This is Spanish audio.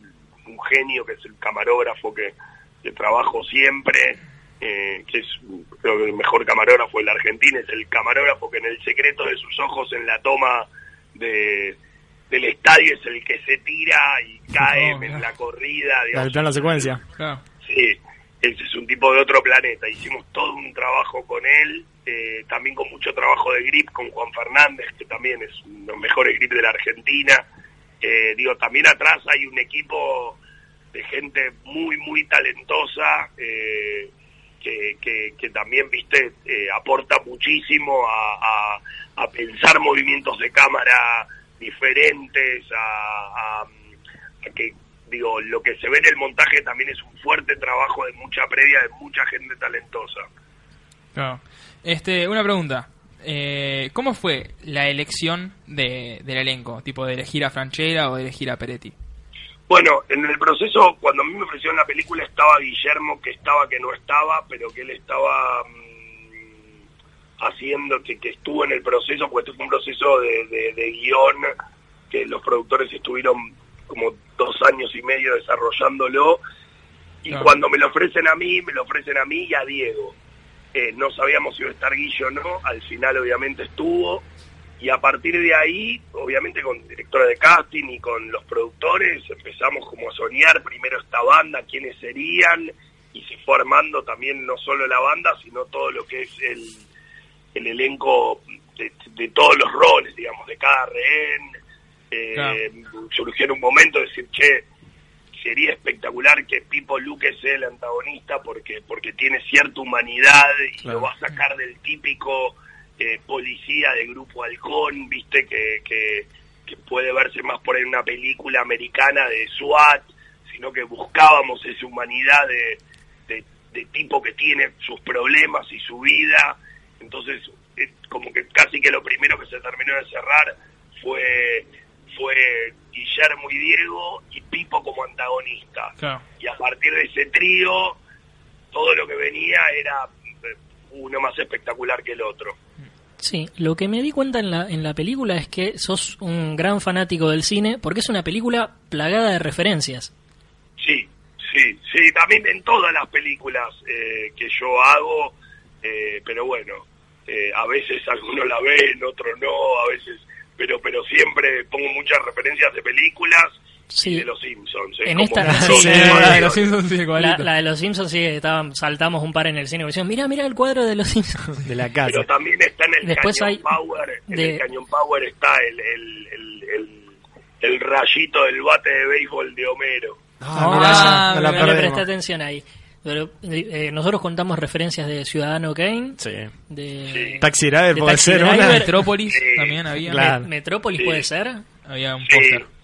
un genio, que es el camarógrafo que, que trabajo siempre, eh, que es creo que el mejor camarógrafo de la Argentina, es el camarógrafo que en el secreto de sus ojos en la toma de del estadio es el que se tira y cae en la corrida. Digamos. La secuencia. Sí, ese es un tipo de otro planeta. Hicimos todo un trabajo con él, eh, también con mucho trabajo de grip con Juan Fernández, que también es uno de los mejores grip de la Argentina. Eh, digo, también atrás hay un equipo de gente muy, muy talentosa. Eh, que, que, también, viste, aporta muchísimo a, pensar movimientos de cámara diferentes, a, que, digo, lo que se ve en el montaje también es un fuerte trabajo de mucha previa, de mucha gente talentosa. Este, una pregunta. Eh, ¿Cómo fue la elección de, del elenco? ¿Tipo de elegir a Franchella o de elegir a Peretti? Bueno, en el proceso, cuando a mí me ofrecieron la película, estaba Guillermo, que estaba, que no estaba, pero que él estaba haciendo, que, que estuvo en el proceso, porque esto fue un proceso de, de, guion que los productores estuvieron como dos años y medio desarrollándolo, y cuando me lo ofrecen a mí, me lo ofrecen a mí y a Diego. Eh, no sabíamos si iba a estar Guillo o no, al final obviamente estuvo, y a partir de ahí, obviamente con directora de casting y con los productores, empezamos como a soñar primero esta banda, quiénes serían, y se fue armando también no solo la banda, sino todo lo que es el, el elenco de, todos los roles, digamos, de cada rehén. Eh, Surgió en un momento decir, che, sería espectacular que Pipo Luque sea el antagonista porque porque tiene cierta humanidad y lo va a sacar del típico eh, policía de grupo halcón, viste, que, que, puede verse más por en una película americana de SWAT, sino que buscábamos esa humanidad de, de tipo que tiene sus problemas y su vida. Entonces, como que casi que lo primero que se terminó de cerrar fue fue Guillermo y Diego y Pipo como antagonista. Y a partir de ese trío, todo lo que venía era eh, uno más espectacular que el otro. Sí, lo que me di cuenta en la, en la película es que sos un gran fanático del cine porque es una película plagada de referencias. Sí, sí, sí, también en todas las películas eh, que yo hago, eh, pero bueno, eh, a veces algunos la ven, otros no, a veces, pero pero siempre pongo muchas referencias de películas y de los Simpsons. En esta, la, de los Simpsons sí, la, de los Simpsons sí, estaban, saltamos un par en el cine y decían, mira, mira el cuadro de los Simpsons. De la casa. Pero también está en el Después Canyon Power, en el Canyon Power está el, el, el, el, rayito del bate de béisbol de Homero. Ah, ah no, no, le atención ahí. Pero, eh, nosotros contamos referencias de Ciudadano Kane, sí. de Taxi Driver, puede ser Metrópolis también había. Metrópolis puede ser. Había un póster.